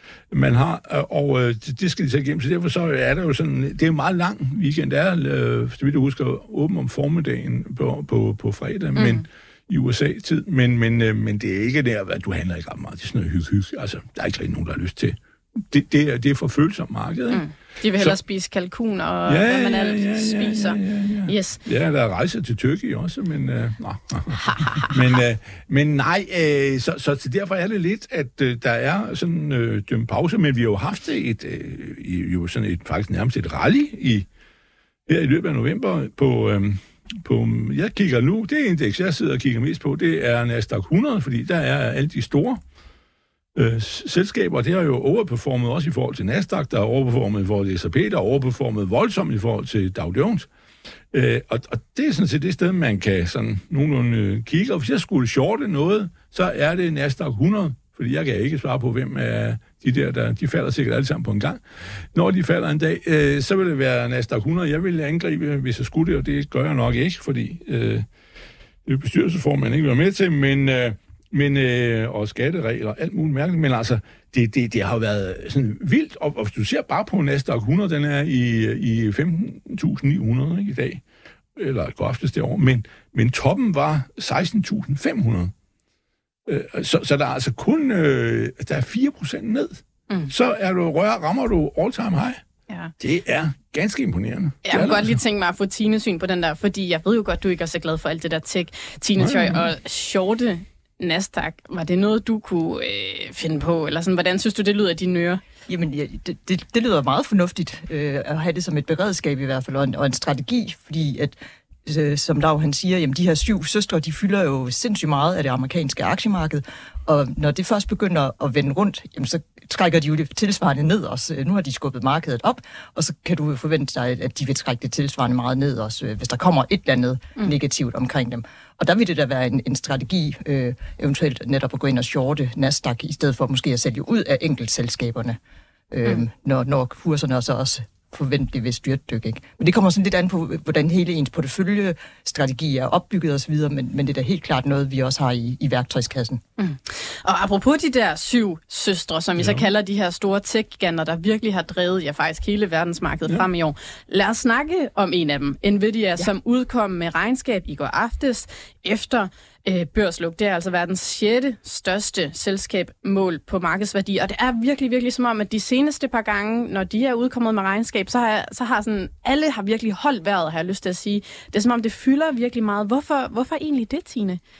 man har, og øh, det skal de tage igennem. Så derfor så er der jo sådan, det er en meget lang weekend. Det er, øh, så vidt jeg husker, åben om formiddagen på, på, på fredag, mm. men i USA-tid, men, men, øh, men det er ikke der, at du handler ikke ret meget. Det er sådan noget hygge-hygge. Altså, der er ikke rigtig nogen, der har lyst til. Det, det, er, det er for følsomt marked, ikke? Mm. De vil hellere så, spise kalkun og ja, hvad man ja, alt ja, spiser. Ja, ja, ja. Yes. ja, der er rejser til Tyrkiet også, men, øh, nå. men, øh, men nej, øh, så, så derfor er det lidt, at øh, der er sådan øh, en pause, men vi har jo haft et, øh, jo sådan et, faktisk nærmest et rally i, her i løbet af november på... Øh, på, jeg kigger nu, det indeks, jeg sidder og kigger mest på, det er Nasdaq 100, fordi der er alle de store øh, selskaber, det har jo overperformet også i forhold til Nasdaq, der har overperformet i forhold til S&P, der har overperformet voldsomt i forhold til Dow Jones. Øh, og, og det er sådan set det sted, man kan sådan nogenlunde øh, kigge. Og hvis jeg skulle shorte noget, så er det Nasdaq 100, fordi jeg kan ikke svare på, hvem er de der, der de falder sikkert alle sammen på en gang. Når de falder en dag, øh, så vil det være Nasdaq 100. Jeg vil angribe, hvis jeg skulle det, og det gør jeg nok ikke, fordi øh, det ikke være med til, men... Øh, men, øh, og skatteregler, alt muligt mærkeligt, men altså, det, det, det har jo været sådan vildt, og, og hvis du ser bare på Nasdaq 100, den er i, i 15.900 i dag, eller går aftes det år, men, men toppen var 16.500. Øh, så, så der er altså kun, øh, der er 4% ned. Mm. Så er du rør, rammer du all time high. Ja. Det er ganske imponerende. Jeg kunne godt altså. lige tænke mig at få Tine syn på den der, fordi jeg ved jo godt, du ikke er så glad for alt det der tech, Tøj, og shorte Nasdaq. Var det noget, du kunne øh, finde på? Eller sådan, hvordan synes du, det lyder i dine ører? Jamen, ja, det, det, det lyder meget fornuftigt øh, at have det som et beredskab i hvert fald, og en, og en strategi, fordi at øh, som Lav han siger, jamen de her syv søstre, de fylder jo sindssygt meget af det amerikanske aktiemarked, og når det først begynder at vende rundt, jamen så trækker de jo det tilsvarende ned også. Nu har de skubbet markedet op, og så kan du forvente dig, at de vil trække det tilsvarende meget ned også, øh, hvis der kommer et eller andet mm. negativt omkring dem. Og der vil det da være en, en strategi, øh, eventuelt netop at gå ind og shorte Nasdaq, i stedet for måske at sælge ud af enkeltselskaberne, øh, mm. når, når kurserne så også forventeligt ved styrtdyk. Ikke? Men det kommer sådan lidt an på, hvordan hele ens porteføljestrategi er opbygget osv., men, men det er da helt klart noget, vi også har i, i værktøjskassen. Mm. Og apropos de der syv søstre, som vi ja. så kalder de her store tech-giganter, der virkelig har drevet ja, faktisk hele verdensmarkedet ja. frem i år. Lad os snakke om en af dem, Nvidia, ja. som udkom med regnskab i går aftes efter øh, børsluk. Det er altså verdens sjette største selskab mål på markedsværdi, og det er virkelig, virkelig som om, at de seneste par gange, når de er udkommet med regnskab, så har, så har sådan, alle har virkelig holdt vejret, har jeg lyst til at sige. Det er som om, det fylder virkelig meget. Hvorfor, hvorfor egentlig det, Tine?